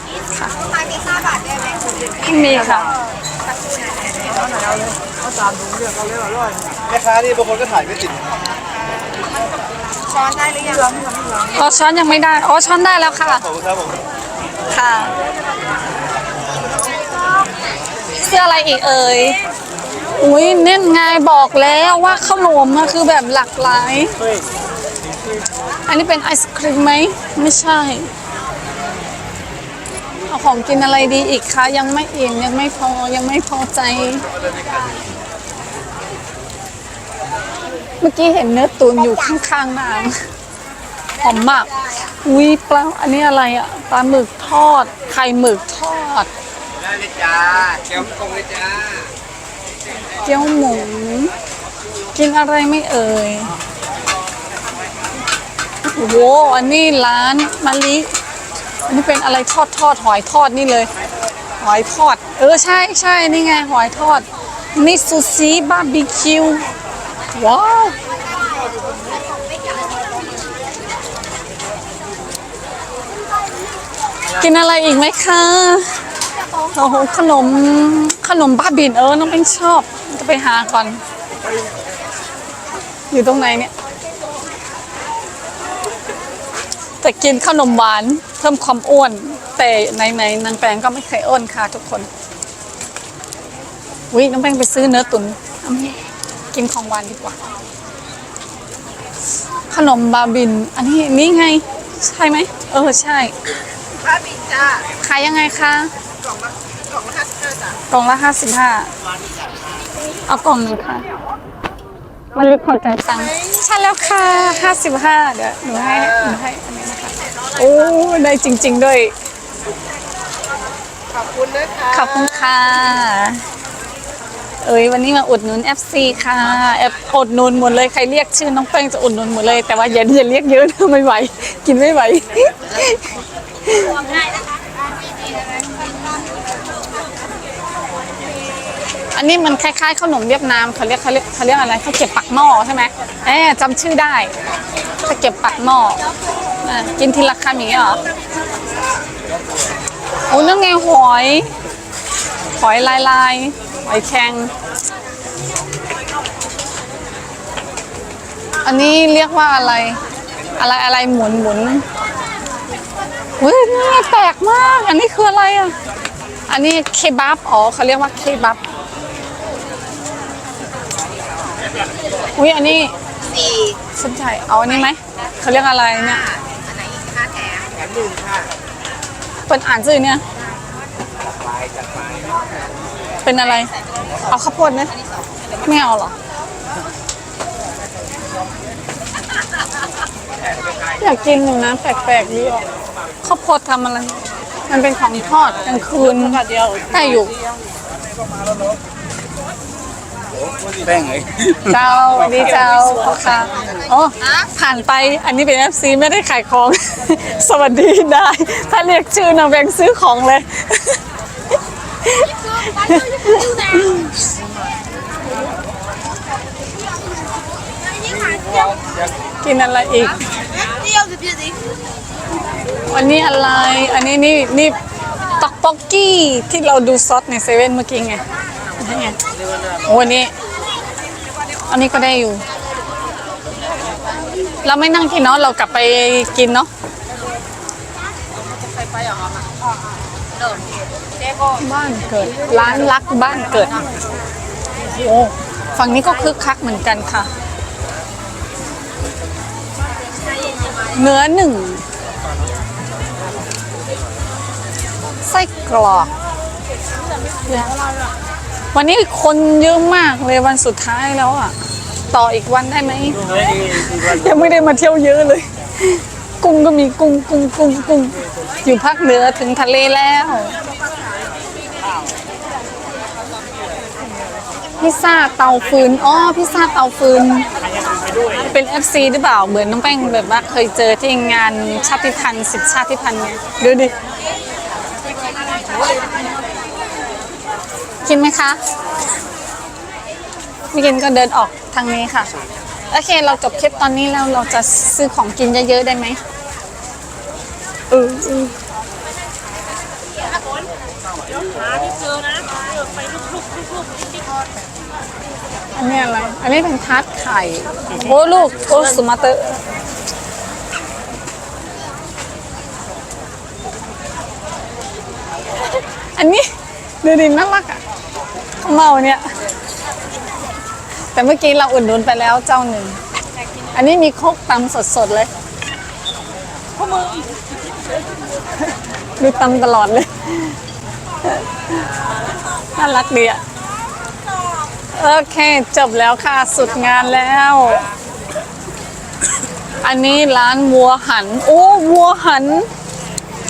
ขายมีห้าบาทได้ไหมมีค่ะแม่ค้านี่บางคนก็ถ่ายไม่ติดช้อนได้หรือยังอ๋อช้อนยังไม่ได้อ๋อช้อนได้แล้วค่ะขอบคุณครับผมค่ะเสื้ออะไรอีกเอ่ยอุ้ยเน่นไงบอกแล้วว่าขนมมันคือแบบหลากหลาย อันนี้เป็นไอศครีมไหม ไม่ใช่เอาของกินอะไรดีอีกคะยังไม่อิ่มยังไม่พอยังไม่พอใจ เมื่อกี้เห็นเนื้อตูนอยู่ข้างๆน้ำหอมมากอุ้ยปลาอันนี้อะไรอะปลาหมึกทอด ไข่หมึกทอด ได้เลยจ้าแก้วกงเลยจ้าเกี๊ยวหมู กินอะไรไม่เอ่ยโอ้โหอันนี้ร้านมะลิอันนี้เป็นอะไรทอดทอดหอยทอดนี่เลย หอยทอด เออใช่ใช่นี่ไงหอยทอดนี่ซูชิบาร์บีคิวว้าวกินอะไรอีกไหมคะ โอ้โหขนมขนมบ้าบินเออน้องเป็นชอบ จะไปหาก่อน อยู่ตรงไหนเนี่ยแต่กินขนมหวานเพิ่มความอ้วน แต่ในในๆนางแปงก็ไม่เคยอ้วนค่ะทุกคนวิน้องแปงไปซื้อเนื้อตุ๋นเอาไหมกินของหวานดีกว่า ขนมบาบิน อันนี้นี่ไง ใช่ไหมเออใช่บ้าบินจ้าขายยังไงคะ กล่องละกล่องละห้าสิบห้าจ้ะกล่องละห้าสิบห้าเอากล่องหนึ่งค่ะมันลึกขอใจายตังค์ใช่แล้วค่ะห้าสิบห้าเดี๋ยวหนูให้หนูให้อันนี้นะคะโอ้ได้จริง ๆด้วย ขอบคุณนะคะขอบคุณค่ะเอ้ยวันนี้มาอุดหนุน FC ค่ะแอปอุดหนุนหมดเลยใครเรียกชื่อน้องแป้งจะอุดหนุนหมดเลยแต่ว่าอย่าอย่าเรียกเยอะนะไม่ไหว กินไม่ไหว อันนี้มันคล้ายๆขนมเวียดนามเขาเรียกเขาเรียกเขาเรียกอะไรเขาเก็บปักหม้อใช่ไหมเอ๊จำชื่อได้เขาเก็บปักหม้ออกินทีละคำอย่างนี้เหรอโอ้นั่นไงหอยหอยลายลายหอยแครงอันนี้เรียกว่าอะไร อะไรอะไรหมุนหมุนเฮ้ยนี่แปลกมาก อันนี้คืออะไรอะ อันนี้เคบับอ๋อเขาเรียกว่าเคบับอุ้ยอันนี้สี่สนใจเอาอันนี้ไหมเขาเรียกอะไรเนี่ยอันไหนอีกห้าแถมแถมหนึ่งค่ะเป็นอ่านชื่อเนี่ยเป็นอะไร เอาข้าวโพดไหมไม่เอาเหรออยากกินอยู่นะแปลกๆดีอะข้าวโพดทำอะไร มันเป็นของทอดกลางคืนได้อยู่แป้งเลยเจ้าสวัสดีเจ้าพ่อค่ะอ๋อผ่านไปอันนี้เป็น FC ไม่ได้ขายของ สวัสดีได้ ถ้าเรียกชื่อนะแบ่งซื้อของเลยกินอะไรอีก อันนี้อะไร อันนี้นี่นี่ต็อกต็อกกี้ที่เราดูซอสในเซเว่นเมื่อกี้ไงนี่ไงโอ้อันนี้อันนี้ก็ได้อยู่ เราไม่นั่งกินเนาะเรากลับไปกินเนาะบ้านเกิด ร้านรักบ้านเกิดโอ้ฝั่งนี้ก็คึกคักเหมือนกันค่ะ เนื้อหนึ่ง ไส้กรอกวันนี้คนเยอะมากเลยวันสุดท้ายแล้วอะ ต่ออีกวันได้ไหมยังไม่ได้มาเที่ยวเยอะเลย กุ้งก็มีกุ้งกุ้งกุ้งกุ้งอยู่ภาคเหนือถึงทะเลแล้วพิซซ่าเตาฟืน อ๋อ พิซซ่าเตาฟืน เป็น FC หรือเปล่า เหมือนน้องแป้งแบบว่าเคยเจอที่งานชาติพันธ์สิบชาติพันธ์ไงดูดิ กินไหมคะไม่กินก็เดินออกทางนี้ค่ะ โอเค เราจบคลิปตอนนี้แล้วเราจะซื้อของกินเยอะๆได้ไหมเอออออันนี้อะไร อันนี้เป็นทาร์ตไข่ โอ้ลูก โอ้สมาเตอร์อันนี้ ดูดิน่ารักอะข้าเมาเนี่ย แต่เมื่อกี้เราอุดหนุนไปแล้วเจ้าหนึ่ง อันนี้มีโคกตำสดๆเลยพมือดูตำตลอดเลย น่ารักดีอะ โอเค จบแล้วค่ะ สุดงานแล้ว อันนี้ร้านวัวหัน โอ้ วัวหัน